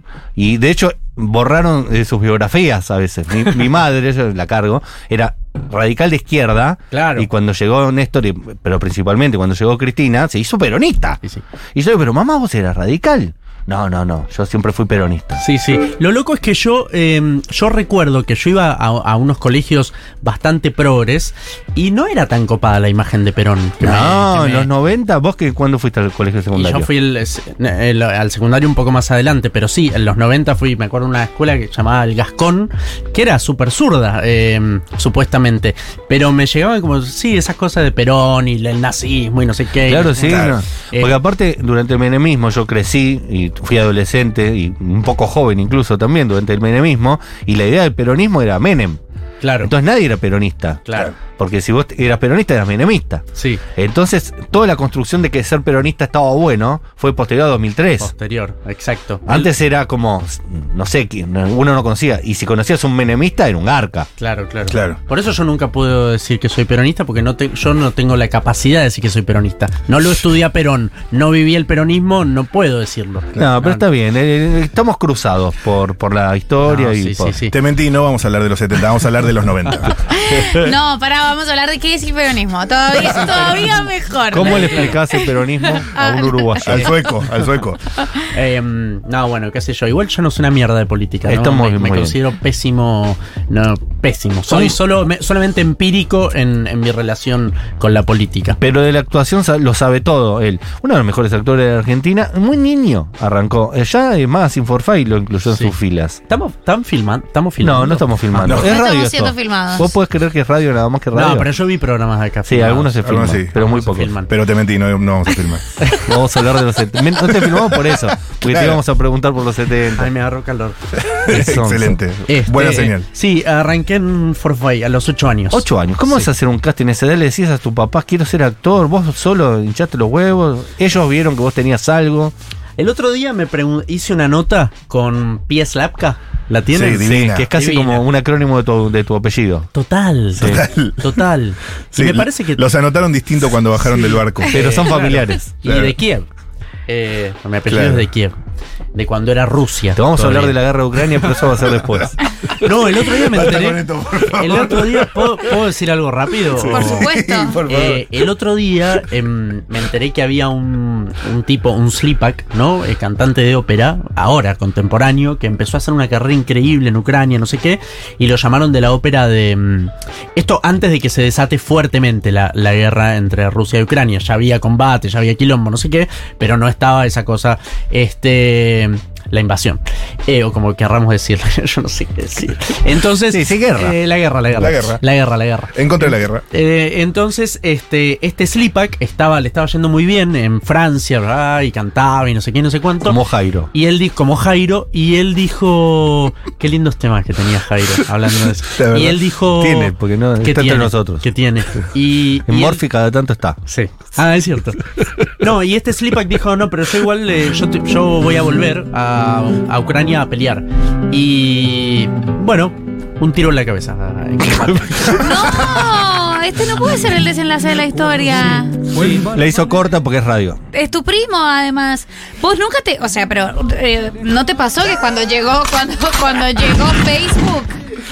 Y de hecho, borraron eh, sus biografías a veces. Mi, mi madre, yo la cargo, era radical de izquierda. Claro. Y cuando llegó Néstor, y- pero principalmente cuando llegó Cristina, se hizo peronista. Sí, sí. Y yo, pero mamá, vos eras radical. No, no, no, yo siempre fui peronista. Sí, sí. Lo loco es que yo, eh, yo recuerdo que yo iba a, a unos colegios bastante progres y no era tan copada la imagen de Perón. que me- no, que en me- los 90, vos que cuando fuiste al colegio Y secundario. yo fui el- es- el- al secundario un poco más adelante, pero sí, en los 90 fui, me acuerdo, a una escuela que se llamaba El Gascón, que era súper zurda, eh, supuestamente. Pero me llegaban como, sí, esas cosas de Perón y el nazismo y no sé qué. Claro, sí. Claro. no. Eh, Porque aparte, durante el menemismo yo crecí y fui adolescente y un poco joven incluso también durante el menemismo. Y la idea del peronismo era Menem. Claro, Entonces nadie era peronista. claro. Porque si vos eras peronista, eras menemista. Sí. Entonces, toda la construcción de que ser peronista estaba bueno fue posterior a 2003. Posterior, exacto. Antes era como, no sé, que uno no conocía. Y si conocías un menemista, era un garca. Claro, claro. Claro. Por eso yo nunca puedo decir que soy peronista, porque no te- yo no tengo la capacidad de decir que soy peronista. No lo estudié a Perón, no viví el peronismo, no puedo decirlo. No, pero está bien. eh, Estamos cruzados por, por la historia No, y sí, por- sí, sí. Te mentí, no vamos a hablar de los 70, vamos a hablar de los 90. No, pará, vamos a hablar de qué es el peronismo. Todavía, todavía mejor. ¿Cómo le explicás el peronismo a un uruguayo? al sueco, al sueco. Eh, no, bueno, qué sé yo. Igual yo no soy una mierda de política. ¿no? Esto muy- me, me muy bien. considero pésimo. No, pésimo. Soy ¿Cómo? solo, me- solamente empírico en, en mi relación con la política. Pero de la actuación sa- lo sabe todo él. Uno de los mejores actores de Argentina, muy niño, arrancó. Eh, Ya es más, Sin Forfait lo incluyó en Sí. sus filas. ¿Estamos, están filmando? ¿Estamos filmando? No, no estamos filmando. es No. No radio estamos esto. siendo filmados. Vos podés creer que es radio nada más que radio. Ah, No, pero yo vi programas de acá. sí, filmados. algunos se filman, Algunos sí. pero muy Se pocos. filman. Pero te mentí, no, no vamos a filmar. Vamos a hablar de los 70. No te filmamos por eso, porque te Claro. Ah, íbamos a preguntar por los 70. Ay, me agarró calor. Eso. Excelente. Este, Buena señal. Sí, arranqué en Forfait a los 8 años. Ocho años. ¿Cómo Sí. vas a hacer un casting ese? Le decías a tu papá, quiero ser actor, vos solo hinchaste los huevos, ellos vieron que vos tenías algo. El otro día me pregun- hice una nota con Pia Slapka. ¿La tienen? Sí, divina. Que es casi Divina. como un acrónimo de tu, de tu apellido. Total. Total. Total. Y Sí, me parece que. Los anotaron distinto cuando bajaron del barco. Pero son Claro. familiares. Y Claro. de Kiev. Eh, mi apellido Claro. es de Kiev. De cuando era Rusia. Te vamos a hablar de todavía. la guerra de Ucrania, pero eso va a ser después. No, el otro día me Basta enteré. con esto, por favor. El otro día. ¿Puedo, puedo decir algo rápido? Por supuesto. por favor. Eh, el otro día em, me enteré que había un, un tipo, un Slipak, ¿no? Eh, cantante de ópera, ahora contemporáneo, que empezó a hacer una carrera increíble en Ucrania, no sé qué, y lo llamaron de la ópera de... em, esto antes de que se desate fuertemente la, la guerra entre Rusia y Ucrania. Ya había combate, ya había quilombo, no sé qué, pero no estaba esa cosa... Este... La invasión. Eh, o como querramos decirlo, yo no sé qué decir. Entonces. Sí, sí, guerra. eh, la guerra, la guerra. La guerra. La guerra, la guerra. En contra de la guerra. Eh, entonces, este, este Slipak estaba, le estaba yendo muy bien en Francia, ¿verdad? Y cantaba y no sé qué, no sé cuánto. Como Jairo. y él dijo, como Jairo, y él dijo. Qué lindos temas que tenía Jairo, hablando de La eso. verdad. Y él dijo. Tiene, porque no- ¿qué está entre tiene? nosotros. ¿Qué tiene? Y, En y él- Morphy cada tanto está. Sí. Ah, es cierto. No, y este Slipak dijo, no, pero yo igual, eh, yo, te- yo voy a volver a, a Ucrania a pelear. Y bueno, un tiro en la cabeza. en que mata. No, este no puede ser el desenlace de la historia. La hizo corta porque es radio. Es tu primo, además. Vos nunca te. O sea, pero eh, ¿no te pasó que cuando llegó, cuando, cuando llegó Facebook,